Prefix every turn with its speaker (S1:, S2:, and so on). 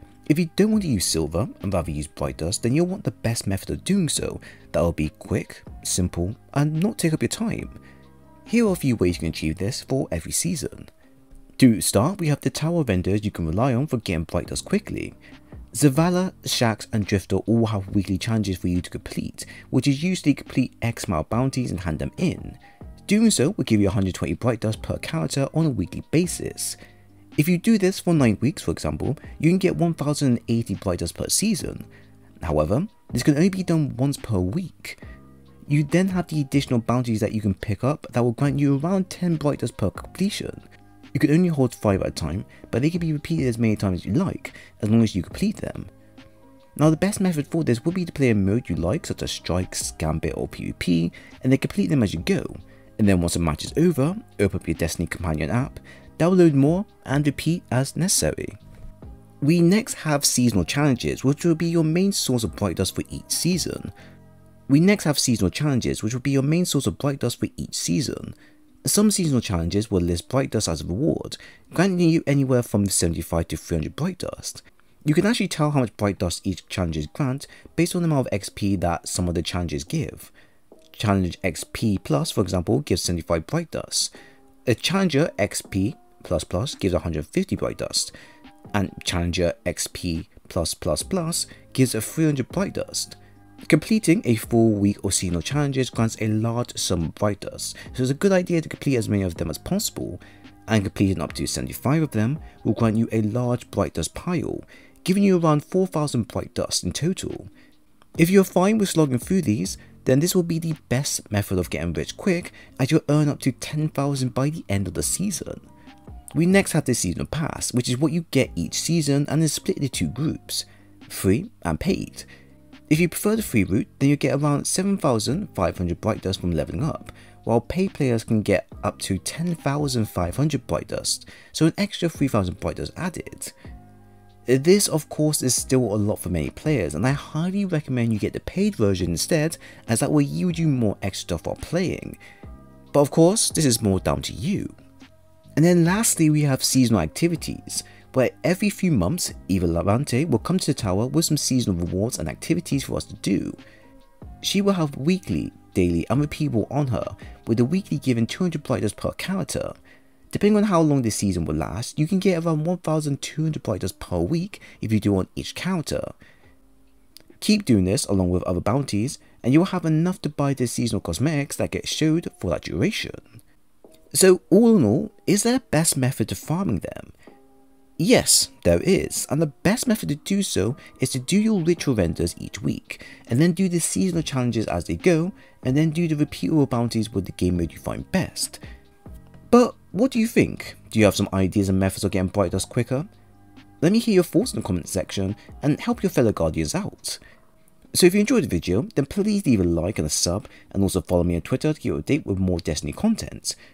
S1: If you don't want to use silver and rather use bright dust, then you'll want the best method of doing so that will be quick, simple, and not take up your time. Here are a few ways you can achieve this for every season. To start, we have the tower vendors you can rely on for getting bright dust quickly. Zavala, Shaxx, and Drifter all have weekly challenges for you to complete, which is usually complete X of bounties and hand them in. Doing so will give you 120 bright dust per character on a weekly basis. If you do this for 9 weeks for example, you can get 1080 bright dust per season. However, this can only be done once per week. You then have the additional bounties that you can pick up that will grant you around 10 bright dust per completion. You can only hold 5 at a time, but they can be repeated as many times as you like, as long as you complete them. Now the best method for this would be to play a mode you like such as Strikes, Gambit or PvP, and then complete them as you go. And then once the match is over, open up your Destiny Companion app, download more, and repeat as necessary. We next have seasonal challenges, which will be your main source of bright dust for each season. We next have seasonal challenges, which will be your main source of bright dust for each season. Some seasonal challenges will list bright dust as a reward, granting you anywhere from 75 to 300 bright dust. You can actually tell how much bright dust each challenges grant based on the amount of XP that some of the challenges give. Challenge XP Plus, for example, gives 75 bright dust. A Challenger XP Plus gives 150 bright dust, and Challenger XP Plus gives a 300 bright dust. Completing a full week or seasonal challenges grants a large sum of bright dust, so it's a good idea to complete as many of them as possible, and completing up to 75 of them will grant you a large bright dust pile, giving you around 4000 bright dust in total. If you're fine with slogging through these, then this will be the best method of getting rich quick as you'll earn up to 10,000 by the end of the season. We next have the season pass, which is what you get each season and is split into two groups, free and paid. If you prefer the free route, then you get around 7,500 bright dust from leveling up, while pay players can get up to 10,500 bright dust, so an extra 3,000 bright dust added. This of course is still a lot for many players and I highly recommend you get the paid version instead as that will yield you more extra for playing. But of course, this is more down to you. And then lastly, we have seasonal activities, where every few months, Eva Levante will come to the tower with some seasonal rewards and activities for us to do. She will have weekly, daily and repeatable on her, with the weekly given 200 bright per character. Depending on how long this season will last, you can get around 1200 bright per week if you do on each character. Keep doing this along with other bounties, and you will have enough to buy the seasonal cosmetics that get showed for that duration. So all in all, is there a best method to farming them? Yes, there is, and the best method to do so is to do your ritual vendors each week, and then do the seasonal challenges as they go, and then do the repeatable bounties with the game mode you find best. But what do you think? Do you have some ideas and methods of getting bright dust quicker? Let me hear your thoughts in the comment section and help your fellow guardians out. So if you enjoyed the video, then please leave a like and a sub, and also follow me on Twitter to keep date with more Destiny content.